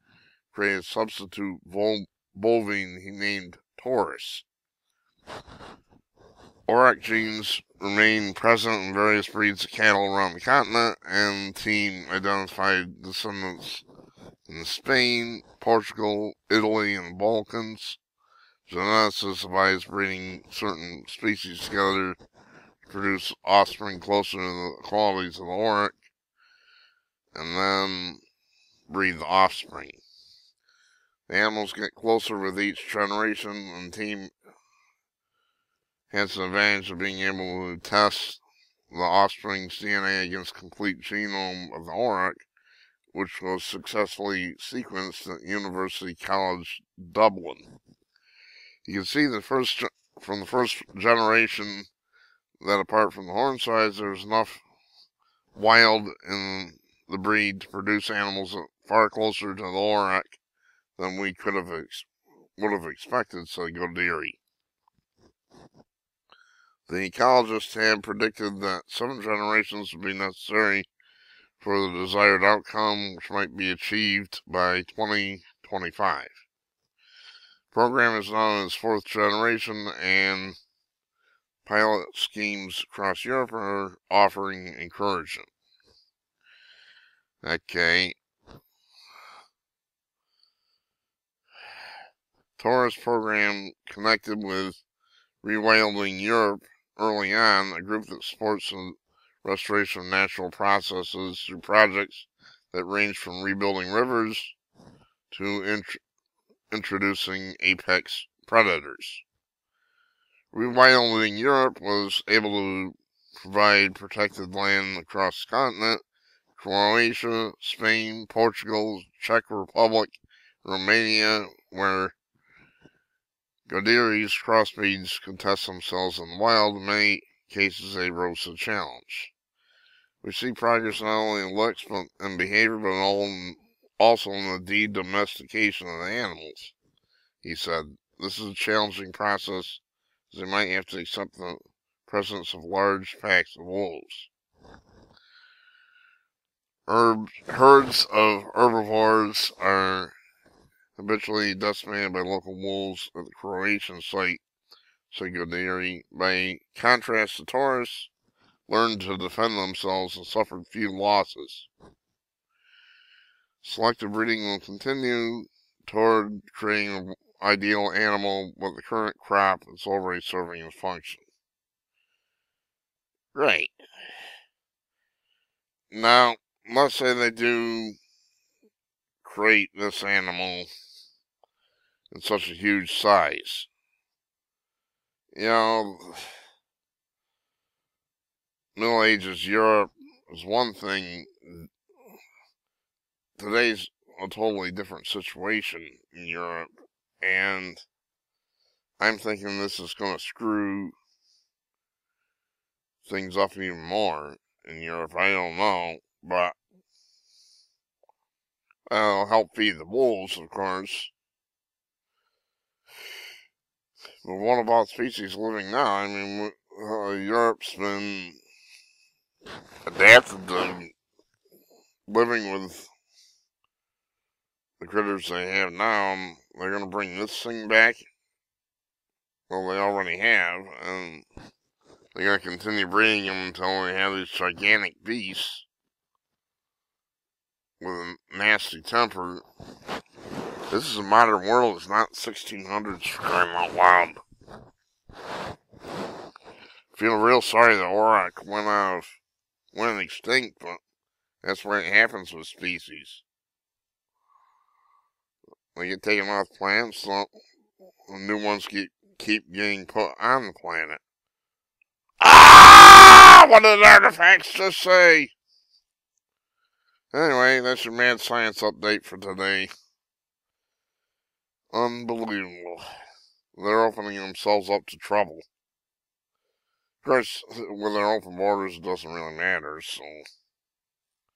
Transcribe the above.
create a substitute bovine he named Tauros. Auroch genes remain present in various breeds of cattle around the continent, and team identified descendants in Spain, Portugal, Italy, and the Balkans. Geneticists advise breeding certain species together to produce offspring closer to the qualities of the auroch, and then breed the offspring. The animals get closer with each generation, and team has the advantage of being able to test the offspring's DNA against complete genome of the auroch, which was successfully sequenced at University College Dublin. You can see the first from the first generation that apart from the horn size, there's enough wild in the breed to produce animals far closer to the auroch than we could have would have expected, so go. The ecologists had predicted that seven generations would be necessary for the desired outcome, which might be achieved by 2025. The program is now in its fourth generation, and pilot schemes across Europe are offering encouragement. Okay. Tauros program connected with Rewilding Europe early on, a group that supports the restoration of natural processes through projects that range from rebuilding rivers to int introducing apex predators. Rewilding Europe was able to provide protected land across the continent. Croatia, Spain, Portugal, Czech Republic, Romania, where Goderie's crossbreeds contest themselves in the wild. In many cases, they rose to the challenge. We see progress not only in looks but in behavior, but also in the de-domestication of the animals. He said, "This is a challenging process, they might have to accept the presence of large packs of wolves." Herb, herds of herbivores are habitually decimated by local wolves at the Croatian site, Sigodiri. By contrast, the Tauros learned to defend themselves and suffered few losses. Selective breeding will continue toward creating ideal animal with the current crop that's already serving its function. Right. Now, let's say they do create this animal in such a huge size. You know, Middle Ages Europe is one thing. Today's a totally different situation in Europe, and I'm thinking this is going to screw things up even more in Europe. I don't know, but I'll help feed the wolves, of course. But what about species living now? I mean, uh, Europe's been adapted to living with critters they have now. And they're going to bring this thing back. Well, they already have, and they're going to continue breeding them until they have these gigantic beasts with a nasty temper. This is a modern world. It's not 1600s for crying out loud. Feel real sorry the auroch went out of, went extinct, but that's where it happens with species. They get taken off plants, so new ones keep, keep getting put on the planet. Ah! What did artifacts just say? Anyway, that's your mad science update for today. Unbelievable. They're opening themselves up to trouble. Of course, with their open borders, it doesn't really matter, so.